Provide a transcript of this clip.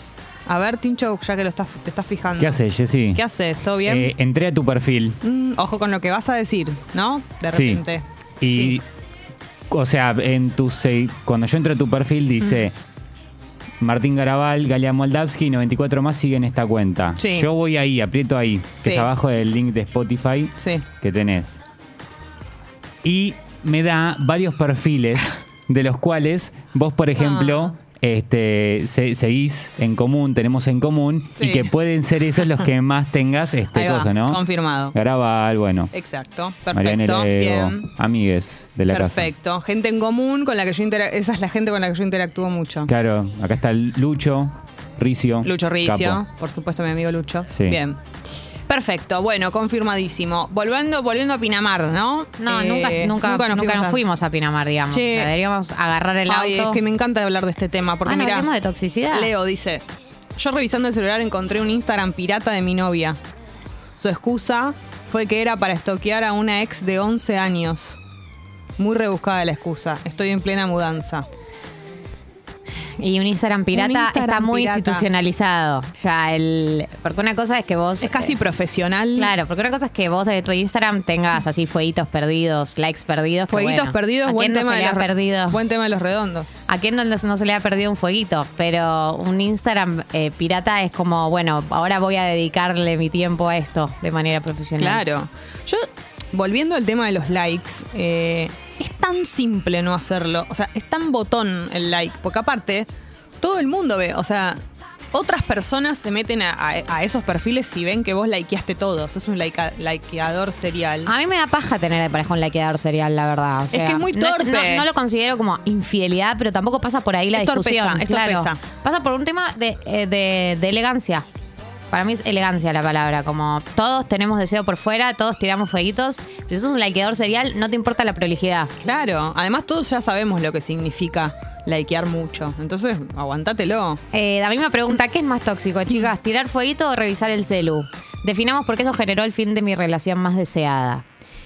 A ver, Tincho, ya que lo estás, te estás fijando. ¿Qué haces, Jessy? ¿Qué haces? ¿Todo bien? Eh, entré a tu perfil. Mm, ojo con lo que vas a decir, ¿no? De Sí. repente. Y, Sí. o sea, en tu, se- cuando yo entro a tu perfil dice Mm. Martín Garabal, Galia Moldavsky, 94 más siguen esta cuenta. Sí. Yo voy ahí, aprieto ahí, Sí. que es abajo del link de Spotify Sí. que tenés. Y me da varios perfiles, de los cuales vos, por ejemplo, Ah. este, se- seguís en común, tenemos en común, Sí. y que pueden ser esos los que más tengas este Ahí va, cosa, ¿no? confirmado. Garabal, bueno. Exacto. Marianela Perfecto. Bien. amigues de la casa. Perfecto. Gente en común con la que yo intera- Esa es la gente con la que yo interactúo mucho. Claro, acá está Lucho, Ricio. Lucho Ricio, capo. por supuesto, mi amigo Lucho. Sí. Bien. Perfecto, bueno, confirmadísimo. Volviendo, volviendo a Pinamar, ¿no? No, Eh, nunca, nunca, nunca nos fuimos, a- a... Pinamar, digamos. Che. O sea, deberíamos agarrar el Ay, auto. es que me encanta hablar de este tema. Porque Ah, no, mira, hablemos de toxicidad. Leo dice: Yo revisando el celular encontré un Instagram pirata de mi novia. Su excusa fue que era para estoquear a una ex de 11 años. Muy rebuscada la excusa. Estoy en plena mudanza. Y un Instagram pirata está Instagram muy pirata. institucionalizado. Ya el, porque una cosa es que vos Es casi eh, profesional. Claro, porque una cosa es que vos de tu Instagram tengas así fueguitos perdidos, likes perdidos. que Fueguitos bueno, perdidos, ¿a buen quién no tema, se de le ha los, perdido? buen tema de los redondos. ¿A quién no, no se le ha perdido un fueguito? Pero un Instagram eh, pirata es como, bueno, ahora voy a dedicarle mi tiempo a esto de manera profesional. Claro. Yo, volviendo al tema de los likes, eh, es tan simple no hacerlo. O sea, es tan botón el like. Porque aparte, todo el mundo ve. O sea, otras personas se meten a, a- a esos perfiles y ven que vos likeaste todos. Es un laika- likeador serial. A mí me da paja tener de pareja un laqueador serial, la verdad. O sea, que es muy no torpe. No, no lo considero como infidelidad, pero tampoco pasa por ahí la Es torpeza, discusión. es claro. torpeza. Pasa por un tema de, eh, de- de elegancia. Para mí es elegancia la palabra. Como todos tenemos deseo por fuera, todos tiramos fueguitos. Pero si sos un laqueador serial, no te importa la prolijidad. Claro. Además, todos ya sabemos lo que significa likear mucho. Entonces, aguantátelo. Eh, David me pregunta, ¿qué es más tóxico, chicas? ¿Tirar fueguito o revisar el celu? Definamos por qué eso generó el fin de mi relación más deseada.